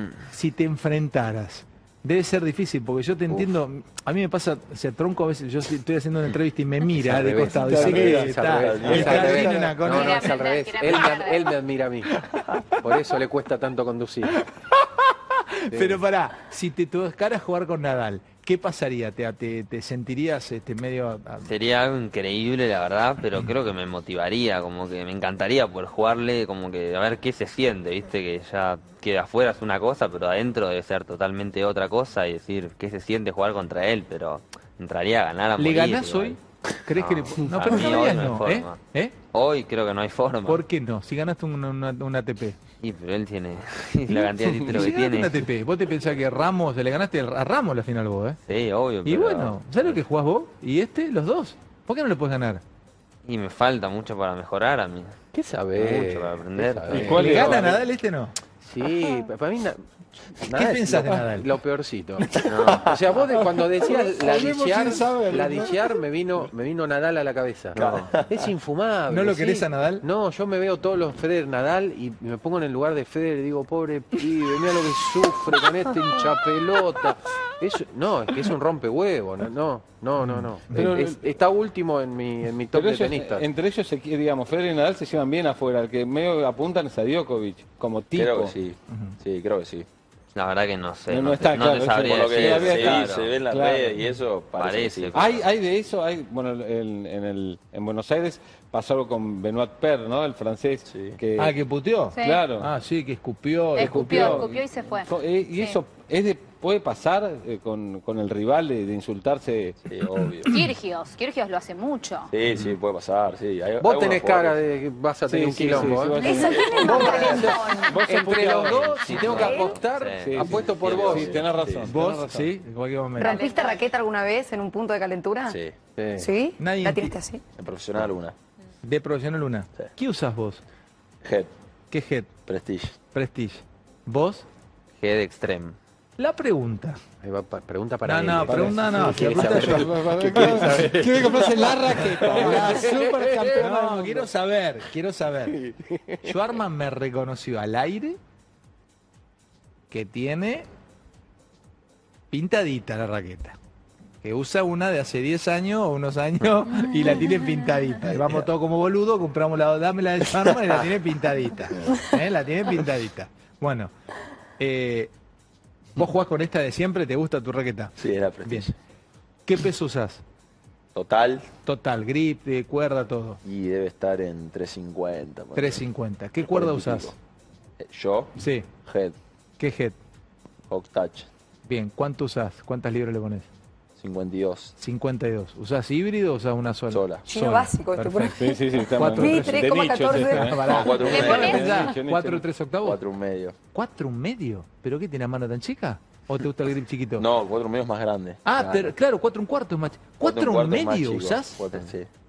Si te enfrentaras, debe ser difícil, porque yo te entiendo. A mí me pasa, o sea, tronco a veces. Yo si- estoy haciendo una entrevista y me mira de revés, costado. Y es al sé que revés, es al está. revés, es está al revés. bien en la No, no, cona. es al revés. Quiere Él aprender, me, él me admira a mí. Por eso le cuesta tanto conducir. Pero pará, si te tocara jugar con Nadal, ¿qué pasaría? ¿Te, te, te sentirías este, medio.? a- Sería algo increíble, la verdad, pero creo que me motivaría, como que me encantaría poder jugarle, como que a ver qué se siente, viste, que ya que de afuera es una cosa, pero adentro debe ser totalmente otra cosa y decir qué se siente jugar contra él, pero entraría a ganar a ¿Le morir, ganás igual. hoy? ¿Crees que le.? No, a pero mí no, hoy veas no hay no, ¿eh? forma. ¿Eh? Hoy creo que no hay forma. ¿Por qué no? Si ganaste un, una, una ATP. Y pero él tiene la cantidad de títulos Si que ganaste tiene. un ATP, vos te pensás que Ramos, le ganaste a Ramos la final vos, ¿eh? Sí, obvio. Y pero- bueno, ¿sabes lo que jugás vos? ¿Y este? ¿Los dos? ¿Por qué no le puedes ganar? Y me falta mucho para mejorar a mí. ¿Qué sabés? Mucho para aprender. ¿Qué sabés? ¿Y cuál ¿Le es? gana Nadal este no? Sí, pa- para mí na- ¿Qué Nadal es pensás de lo, Nadal? lo peorcito. O sea, vos de- cuando decías la Volvemos sin dichear, saber, la ¿no? dichear me vino, me vino Nadal a la cabeza. Es infumable. ¿No lo sí. querés a Nadal? No, yo me veo todos los Federer Nadal y me pongo en el lugar de Federer y digo, pobre pibe, mira lo que sufre con este hinchapelota. Es- no, es que es un rompehuevo, no, no, no, no. no. Pero- Es- está último en mi, en mi top de Pero ellos, eh, tenista. entre ellos, se qui- digamos, Federer y Nadal se llevan bien afuera. El que medio apuntan es a Djokovic, como tipo. Creo que sí. Sí, creo que sí. La verdad que no sé. No, No, no te- está no claro, te eso sabría por Lo Sí, que decir. había se, claro. se ve en las Claro. redes y eso parece. que Parece. sí. Hay, hay de eso, hay, bueno, el- en, el, en Buenos Aires pasó algo con Benoit Per, ¿no? El francés. Sí. Que, Ah, que puteó. Sí. Claro. Ah, sí, que escupió. Escupió, escupió y se fue. Co- eh, y Sí. eso es de- puede pasar eh, con, con el rival de, de insultarse. Sí, obvio. Kirgios, Kirgios lo hace mucho. Sí, sí, puede pasar. Sí. Hay- Vos algunos tenés jugadores- cara de que vas a Sí, tener un sí, quilombo. sí, ¿eh? sí, vas a- Eso tiene un calentón. Vos sos Entre los puteado. dos, si tengo que ¿Sí? apostar, Sí, sí, apuesto sí, por sí, vos. Sí, tenés razón. tenés Vos, razón. sí, en cualquier momento. ¿Rompiste raqueta alguna vez en un punto de calentura? Sí, Sí. ¿Sí? Nadie- ¿La tiraste así? en profesional una. De profesional una. Sí. ¿Qué usas vos? Head, ¿Qué head? prestige. Prestige. ¿Vos? Head extreme. La pregunta. Ahí va, pa- pregunta para no, él. no, me pregunta parece. no. Sí, quiere pregunta saber. yo. Quiere comprarse la raqueta, la supercampeona. del No, mundo. quiero saber, quiero saber. Schwarman me reconoció al aire que tiene pintadita la raqueta. Que usa una de hace 10 años o unos años y la tiene pintadita. Y vamos todos como boludo, compramos la dame la de Schwarman y la tiene pintadita. ¿Eh? La tiene pintadita. Bueno, eh, vos jugás con esta de siempre, te gusta tu raqueta. Sí, era Bien. prestige. ¿Qué peso usás? Total, Total, grip, eh, cuerda, todo. y debe estar en 350. por ahí. 350. ¿Qué cuerda usás? Eh, Yo, Sí. head, ¿Qué head? hawk touch, Bien, ¿cuánto usás? ¿Cuántas libras le pones? 52. 52. ¿Usás híbrido o usás una sola? Sola. Chino básico, este Perfecto. por- Sí, sí, sí, está Cuatro. mal. Sí, De 3,14. nicho es esta, ¿eh? Pará. No, cuatro y ¿Le medio. pones? Pensá, Nicho, nicho, ¿Cuatro o nicho. tres octavos? este Cuatro y medio. ¿Cuatro un medio? ¿Pero qué tiene la mano tan chica? ¿O te gusta el grip chiquito? No, cuatro y medio es más grande. Ah, pero claro, cuatro un cuarto es más. chi- ¿Cuatro, un y cuarto es medio más chico. usás? Cuatro, sí.